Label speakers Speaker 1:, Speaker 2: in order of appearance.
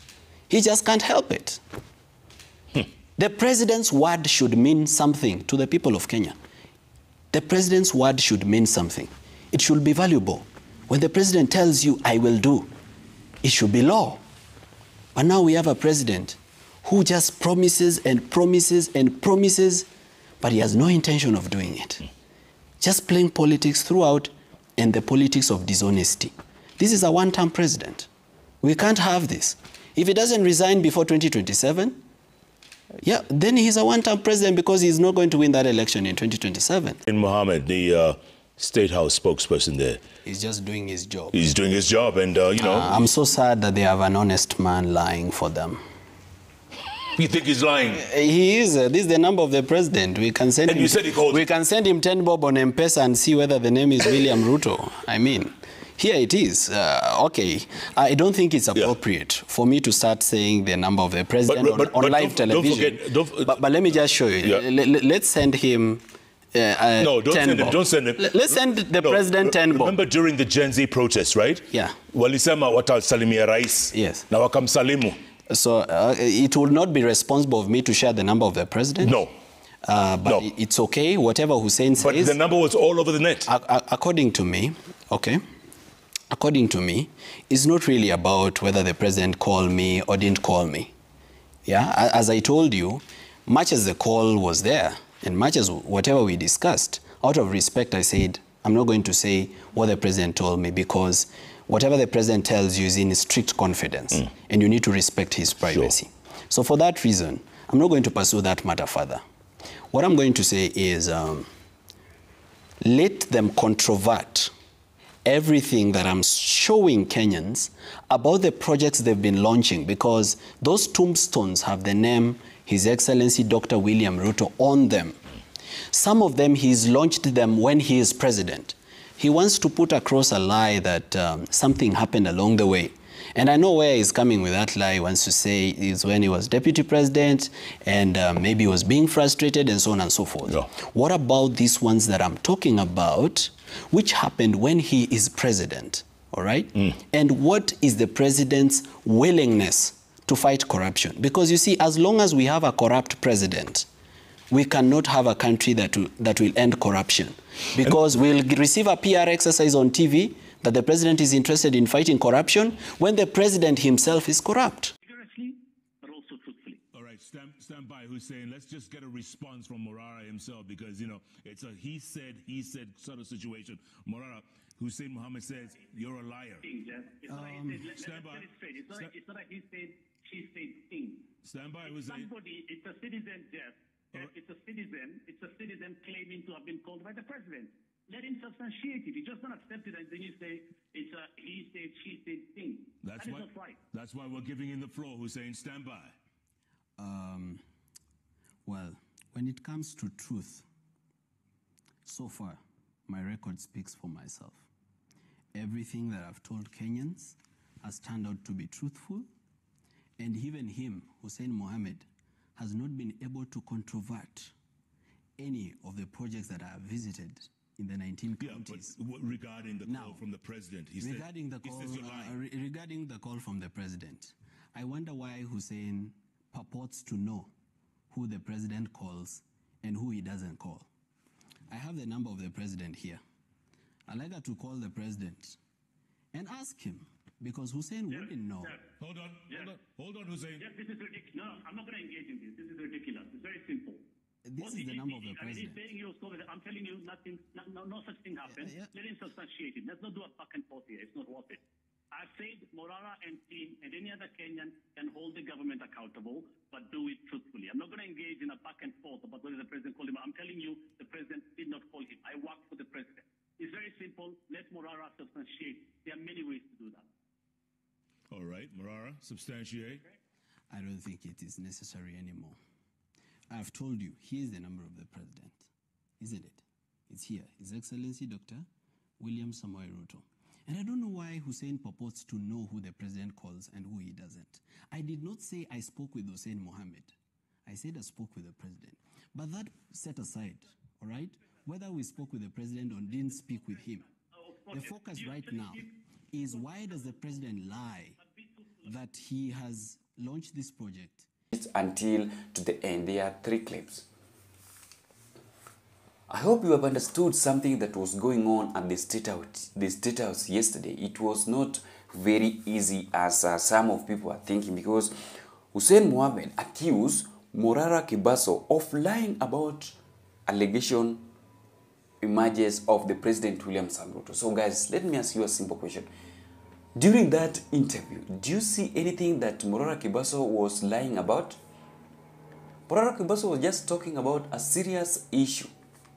Speaker 1: He just can't help it. The president's word should mean something to the people of Kenya. The president's word should mean something. It should be valuable. When the president tells you, I will do, it should be law. But now we have a president who just promises and promises and promises, but he has no intention of doing it. Just playing politics throughout and the politics of dishonesty. This is a one term president. We can't have this. If he doesn't resign before 2027, yeah, then he's a one term president because he's not going to win that election in 2027.
Speaker 2: In Mohammed, the uh, State House spokesperson there,
Speaker 1: He's just doing his job.
Speaker 2: he's doing his job, and uh, you know,
Speaker 1: Uh, I'm so sad that they have an honest man lying for them.
Speaker 2: you think he's lying.
Speaker 1: He is. Uh, this is the number of the president. We can send
Speaker 2: And
Speaker 1: him.
Speaker 2: you said he called-
Speaker 1: We can send him ten bob on M-Pesa and see whether the name is William Ruto. I mean, here it is. Uh, okay, I don't think it's appropriate for me to start saying the number of the president
Speaker 2: but-
Speaker 1: on-
Speaker 2: but-
Speaker 1: on,
Speaker 2: but
Speaker 1: live
Speaker 2: don't- don't
Speaker 1: television.
Speaker 2: forget- don't-
Speaker 1: but, but let me just show you.
Speaker 2: Yeah.
Speaker 1: L- l- let's send him. Uh, uh,
Speaker 2: No, don't send him. Don't send him.
Speaker 1: Let's send the
Speaker 2: No,
Speaker 1: president
Speaker 2: re-
Speaker 1: ten bob.
Speaker 2: Remember during the Gen Z protests, right?
Speaker 1: Yeah.
Speaker 2: Walisema watasalimia rais.
Speaker 1: Yes.
Speaker 2: Na wakamsalimu.
Speaker 1: So uh, it will not be responsible of me to share the number of the president.
Speaker 2: No.
Speaker 1: Uh, but
Speaker 2: No.
Speaker 1: it's okay. Whatever Hussein says.
Speaker 2: But the number was all over the net.
Speaker 1: According to me, okay, according to me, it's not really about whether the president called me or didn't call me. Yeah, as I told you, much as the call was there and much as whatever we discussed, out of respect, I said, I'm not going to say what the president told me because whatever the president tells you is in strict confidence and you need to respect his privacy. So, for that reason, I'm not going to pursue that matter further. What I'm going to say is, um, let them controvert everything that I'm showing Kenyans about the projects they've been launching because those tombstones have the name His Excellency Dr. William Ruto on them. Some of them, he's launched them when he is president. He wants to put across a lie that um, something happened along the way. And I know where he's coming with that lie. He wants to say is when he was deputy president and uh, maybe he was being frustrated and so on and so forth.
Speaker 2: Yeah.
Speaker 1: What about these ones that I'm talking about, which happened when he is president? All right? And what is the president's willingness to fight corruption? Because you see, as long as we have a corrupt president, we cannot have a country that will, that will end corruption. Because we'll receive a PR exercise on TV that the president is interested in fighting corruption when the president himself is corrupt.
Speaker 3: vigorously, but also truthfully.
Speaker 2: All right, stand, stand by, Hussein. Let's just get a response from Morara himself because, you know, it's a he said, he said sort of situation. Morara, Hussein Mohammed says, you're a liar.
Speaker 3: Thing, Jeff. It's not like he said, let, um,
Speaker 2: stand
Speaker 3: let's
Speaker 2: by.
Speaker 3: get it straight. It's not,
Speaker 2: Sta-
Speaker 3: like, it's not he said, she said thing.
Speaker 2: Stand by, Hussein.
Speaker 3: Somebody, it's a citizen, Jeff. Jeff, eh, It's a citizen. It's a citizen claiming to have been called by the president. Let him substantiate it. You just don't accept it and then you say it's a he said, she said thing.
Speaker 2: That's
Speaker 3: that is
Speaker 2: why,
Speaker 3: not right.
Speaker 2: that's why we're giving him the floor, Hussein. Stand by.
Speaker 1: Um, well, when it comes to truth, so far, my record speaks for myself. Everything that I've told Kenyans has turned out to be truthful, and even him, Hussein Mohammed, has not been able to controvert any of the projects that I have visited in the 19
Speaker 2: Yeah, but regarding the call
Speaker 1: Now,
Speaker 2: from the president, he said,
Speaker 1: regarding the
Speaker 2: he
Speaker 1: call,
Speaker 2: says you're
Speaker 1: uh, re- regarding the call from the president, I wonder why Hussein purports to know who the president calls and who he doesn't call. I have the number of the president here. I'd like her to call the president and ask him because Hussein wouldn't know.
Speaker 2: hold on,
Speaker 3: Yeah.
Speaker 2: hold on, hold on, Hussein.
Speaker 3: Jeff, this is ridiculous. No, no, I'm not going to engage in this. This is ridiculous. It's very simple.
Speaker 1: This
Speaker 3: What
Speaker 1: is the number of
Speaker 3: he-
Speaker 1: the
Speaker 3: I mean,
Speaker 1: president.
Speaker 3: saying he was called. I'm telling you, nothing, no, no, no such thing happened.
Speaker 1: Yeah, yeah.
Speaker 3: Let him substantiate it. Let's not do a back and forth here. It's not worth it. I've said Morara and team and any other Kenyan can hold the government accountable, but do it truthfully. I'm not going to engage in a back and forth about whether the president called him. I'm telling you, the president did not call him. I work for the president. It's very simple. Let Morara substantiate. There are many ways to do that.
Speaker 2: All right, Morara, substantiate.
Speaker 1: I don't think it is necessary anymore. I've told you, here's the number of the president, isn't it? It's here. His Excellency Dr. William Samoei Ruto. And I don't know why Hussein purports to know who the president calls and who he doesn't. I did not say I spoke with Hussein Mohammed. I said I spoke with the president. But that set aside, all right? Whether we spoke with the president or didn't speak with him, the focus right now is why does the president lie that he has launched this project.
Speaker 4: Until to the end. There are three clips. I hope you have understood something that was going on at the state house, the state house yesterday. It was not very easy as uh, some of people are thinking because Hussein Mohamed accused Morara Kibaso of lying about allegation emerges of the President William Samruto. So guys, let me ask you a simple question. During that interview, do you see anything that Morara Kibaso was lying about? Morara Kibaso was just talking about a serious issue